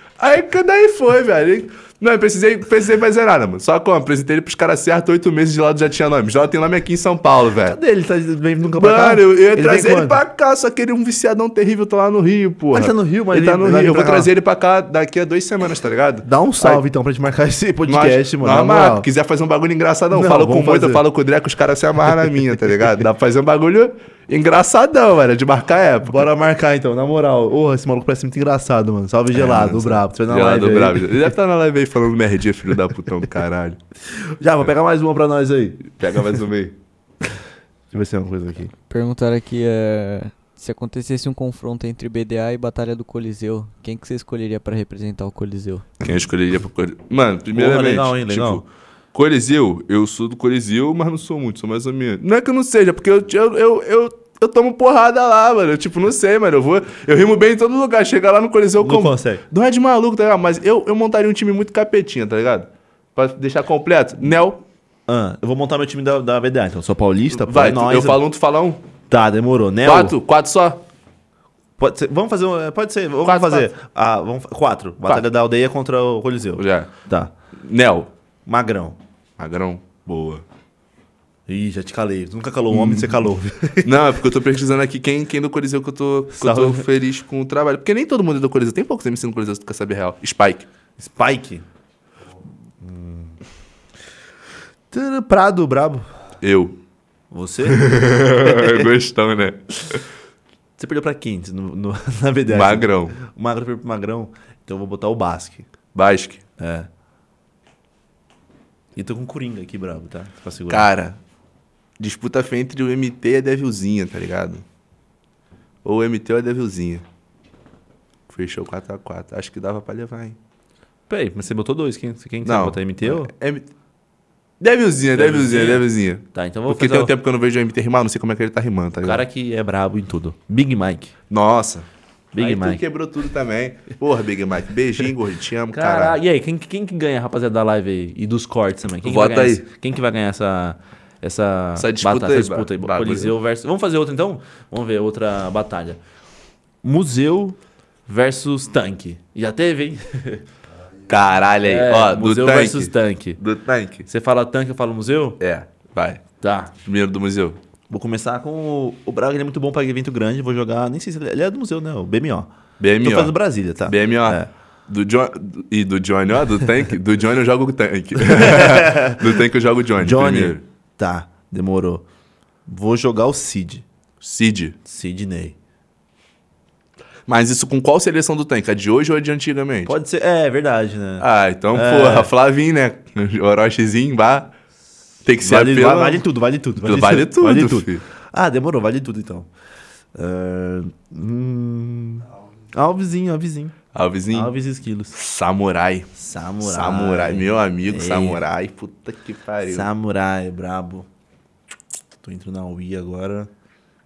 Aí que daí foi, velho. Aí- Não, eu precisei, precisei fazer nada, mano. Só como? Apresentei ele pros caras certos, oito meses de lado já tinha nome. Já tem nome aqui em São Paulo, velho. Cadê ele? Tá, vem nunca pra cá? Mano, eu ia vem trazer ele quando? pra cá, só que ele é um viciadão terrível, tá lá no Rio, porra. Ele tá no Rio, mas Ele tá ele no vai Rio. vir Eu vou pra cá. trazer ele pra cá daqui a duas semanas, tá ligado? Dá um salve, Aí- então, pra gente marcar esse Nós- podcast, mano. nós Na amarra. moral. quiser fazer um bagulho engraçadão, Não, falo com vamos muito, eu fazer. falo com o Dreco, os caras se amarram na minha, tá ligado? Dá pra fazer um bagulho engraçadão, era de marcar época. Bora marcar, então, na moral. Porra, esse maluco parece muito engraçado, mano. Salve gelado, o brabo. Você vai na É, Gelado live aí. bravo. Ele deve estar na live aí falando merdinha, filho da putão do caralho. Já, vou pegar mais uma pra nós aí. Deixa Pega mais um meio. eu ver se tem uma coisa aqui. Perguntaram aqui é, se acontecesse um confronto entre BDA e Batalha do Coliseu, quem que você escolheria pra representar o Coliseu? Quem eu escolheria pra Coliseu? Mano, primeiramente. legal, hein? Legal. Tipo, Coliseu, eu sou do Coliseu, mas não sou muito, sou mais ou menos. Não é que eu não seja, porque eu, eu, eu, eu, eu tomo porrada lá, mano. Eu, tipo, não sei, mano. Eu vou. Eu rimo bem em todo lugar. Chega lá no Coliseu Não como. consegue. Não é de maluco, tá ligado? Mas eu, eu montaria um time muito capetinha, tá ligado? Pra deixar completo. Nel, Ah, eu vou montar meu time da, da BDA, então. Sou paulista, pô, vai. é tu- nóis. eu falo um, tu fala um. Tá, demorou. Neo. Quatro, quatro só. Pode ser, vamos fazer um. é, Pode ser, vamos Quatro, fazer. Ah, vamos, fa- quatro. Batalha Quatro. da aldeia contra o Coliseu. Já. Tá. Nel. Magrão. Magrão. Boa. Ih, já te calei. Tu nunca calou um Hum. homem, você calou. Não, é porque eu tô pesquisando aqui quem, quem do Coliseu que eu, tô, que eu tô Salve. feliz com o trabalho. Porque nem todo mundo é do Coliseu. Tem poucos MC no Coliseu, se tu quer saber a real. Spike. Spike. Hum. Tã, Prado, brabo. Eu. Você? É, Gostão, né? Você perdeu pra quem no, no- na BDA? Magrão. O Magro perdeu pro Magrão. Então eu vou botar o Basque. Basque. É. E tô com o Coringa aqui, brabo, tá? Pra segurar. Cara, disputa feia entre o MT e a Devilzinha, tá ligado? Ou o MT ou a Devilzinha. Fechou 4x4. Acho que dava pra levar, hein? Peraí, mas você botou dois. Quem, quem que você vai botar? MT ou? É, M- Devilzinha, Devilzinha, Devilzinha. Devilzinha. Tá, então eu vou Porque tem fazer um o- tempo que eu não vejo o MT rimar, não sei como é que ele tá rimando, tá O ligado? cara que é brabo em tudo. Big Mike. Nossa. Big Aí Mike. tu quebrou tudo também. Porra, Big Mike. Beijinho, gordinho. Te amo, Caralho. caralho. E aí, quem, quem que ganha, rapaziada, da live aí? E dos cortes também? Quem Vota que vai ganhar aí. essa- quem que vai ganhar essa... Essa, Essa disputa batalha, aí, essa disputa aí. bagulho. Coliseu versus... Vamos fazer outra, então? Vamos ver, outra batalha. Museu versus tanque. Já teve, hein? Caralho aí. É, Ó, do museu tanque. versus tanque. Do tanque. Você fala tanque, eu falo museu? É, vai. Tá. Primeiro do museu. Vou começar com o... O Braga, ele é muito bom pra evento grande. Vou jogar... Nem sei se ele ele é do museu, né? O BMO. BMO. Tô fazendo Brasília, tá? BMO. É. Do John... do- E do Johnny, ó, do tanque. Do Johnny eu jogo o tanque. do tanque eu jogo o Johnny, Johnny. primeiro. Tá, demorou. Vou jogar o Cid. Cid. Sidney. Mas isso com qual seleção do tanque? A de hoje ou a de antigamente? Pode ser. É, é verdade, né? Ah, então, É. porra, Flavinho, né? Orochizinho, bah. Tem que ser vale, apelão. vale, vale tudo, vale tudo. Vale tudo, vale tudo. filho. Ah, demorou, vale tudo então. Ah, hum, Alvezinho, Alvezinho. Alvezinho. Alves e esquilos. Samurai. Samurai. Samurai, meu amigo, Ei. samurai. Puta que pariu. Samurai, brabo. Tô entrando na Wii agora.